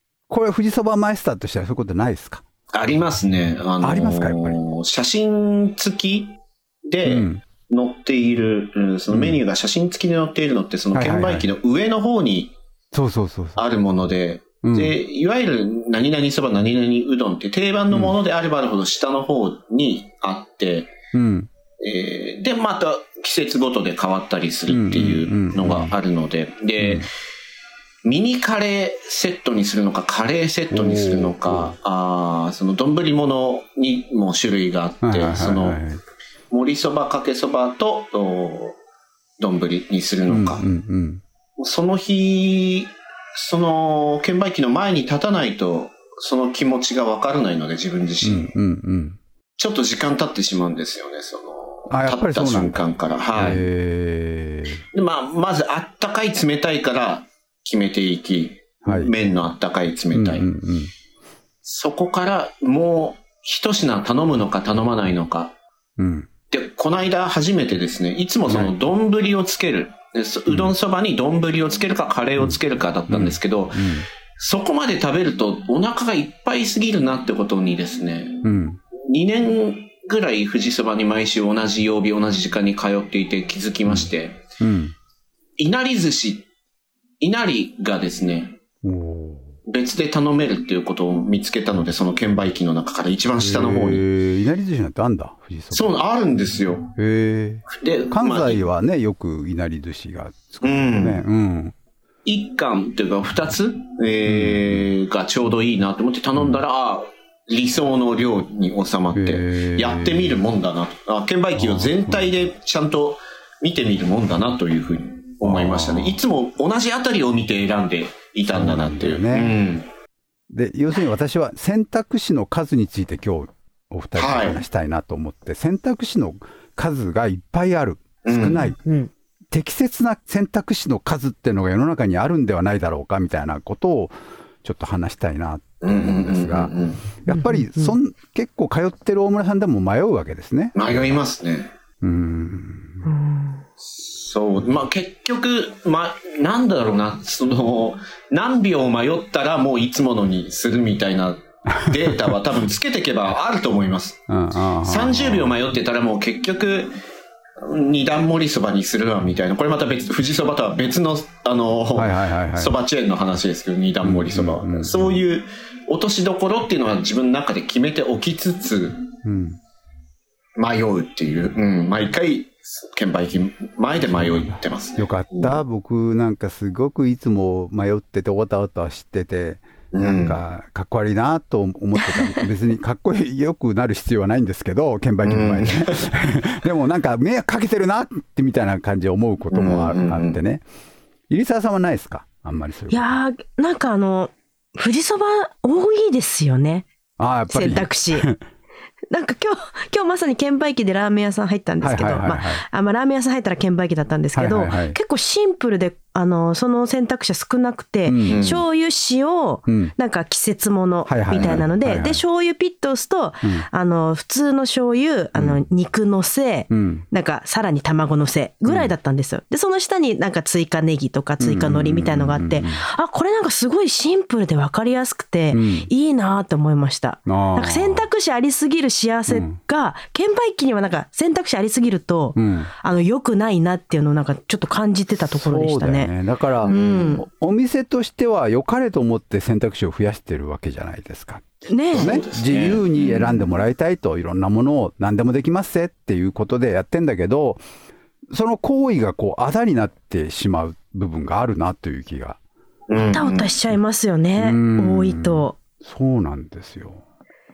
これ富士そばマイスターとしてはそういうことないですか？ありますね。あのーありますかやっぱり？写真付きでうん載っている、うんそのメニューが写真付きで載っているのって、その券売機の上の方にそうそうそうそう。あるもので、うん。で、いわゆる何々そば何々うどんって定番のものであればあるほど下の方にあって、うん。えーで、また季節ごとで変わったりするっていうのがあるので、で、ミニカレーセットにするのか、カレーセットにするのか、あーその丼物にも種類があって、その盛りそば、かけそばと、お丼にするのか、うんうん。その日、その券売機の前に立たないと、その気持ちがわからないので、自分自身。うんうんうん。ちょっと時間経ってしまうんですよね、その、立った瞬間から。はい。えでまあ、まず、あったかい、冷たいから決めていき、はい麺のあったかい、ー、冷たい。うんうんうんそこから、もう、一品頼むのか頼まないのか。うんで、この間初めてですね、いつもその丼をつける。うどんそばに丼をつけるかカレーをつけるかだったんですけど、そこまで食べるとお腹がいっぱいすぎるなってことにですね、うん。2年ぐらい富士そばに毎週同じ曜日同じ時間に通っていて気づきまして、うん。いなり寿司、いなりがですね、別で頼めるっていうことを見つけたので、その券売機の中から一番下の方に。えーいなり寿司なんてあんだ富士そば。そう、あるんですよ。へで、ー関まあ西はね、よくいなり寿司が作るうんね。うん。一貫っていうか二つ、えーがちょうどいいなと思って頼んだら、あ理想の量に収まっへて、ーやってみるもんだなと。あ券売機を全体でちゃんと見てみるもんだなというふうに思いましたね。いつも同じあたりを見て選んでいたんだなっていう。そうなんだよねで、要するに私は選択肢の数について今日お二人と話したいなと思って、選択肢の数がいっぱいある。少ない。うん。適切な選択肢の数っていうのが世の中にあるんではないだろうかみたいなことをちょっと話したいなとうん。思うんですがうんうんうんうんやっぱりそん結構通ってる大村さんでも迷うわけですね。迷いますね。うーん。うんそう。まあ、結局、ま、なんだろうな、その、何秒迷ったらもういつものにするみたいなデータは 多分つけていけばあると思います。うん30秒迷ってたらもう結局、二段盛りそばにするわみたいな。これまた別、富士そばとは別の、あの、はいはいチェーンの話ですけど、二段盛りそばは、そういう落としどころっていうのは自分の中で決めておきつつ、うん。迷うっていう、うん、毎回、券売機前で迷ってますね。よかった。僕なんかすごくいつも迷ってて、おたおたしてて、なんかかっこ悪いなと思ってた。別にかっこよくなる必要はないんですけど、券売機の前でね。でもなんか迷惑かけてるなってみたいな感じで思うこともあってね。入澤さんはないですか？あんまりそれいやー、なんかあの、富士そば多いですよね。ああ、やっぱり。選択肢。なんか今日、今日まさに券売機でラーメン屋さん入ったんですけど、まあ、あまあラーメン屋さん入ったら券売機だったんですけど、結構シンプルで、あの、その選択肢は少なくて、うん醤油、塩、うん。なんか季節ものみたいなので、で、醤油ピッと押すと、うん。あの、普通の醤油、あの、肉のせ、うん。なんかさらに卵のせぐらいだったんですよ。で、その下になんか追加ネギとか追加海苔みたいのがあって、あ、これなんかすごいシンプルで分かりやすくて、うん。いいなって思いました。なんか選択肢ありすぎる幸せが、券売機にはなんか選択肢ありすぎると、うん。あの、良くないなっていうのをなんかちょっと感じてたところでしたね。だよね。だから、んおお店としては良かれと思って選択肢を増やしてるわけじゃないですか。ねえね、自由に選んでもらいたいと、いろんなものを何でもできますぜっていうことでやってんだけど、その行為がこう、あだになってしまう部分があるなという気が。うんたおたしちゃいますよね。うん多いと。そうなんですよ。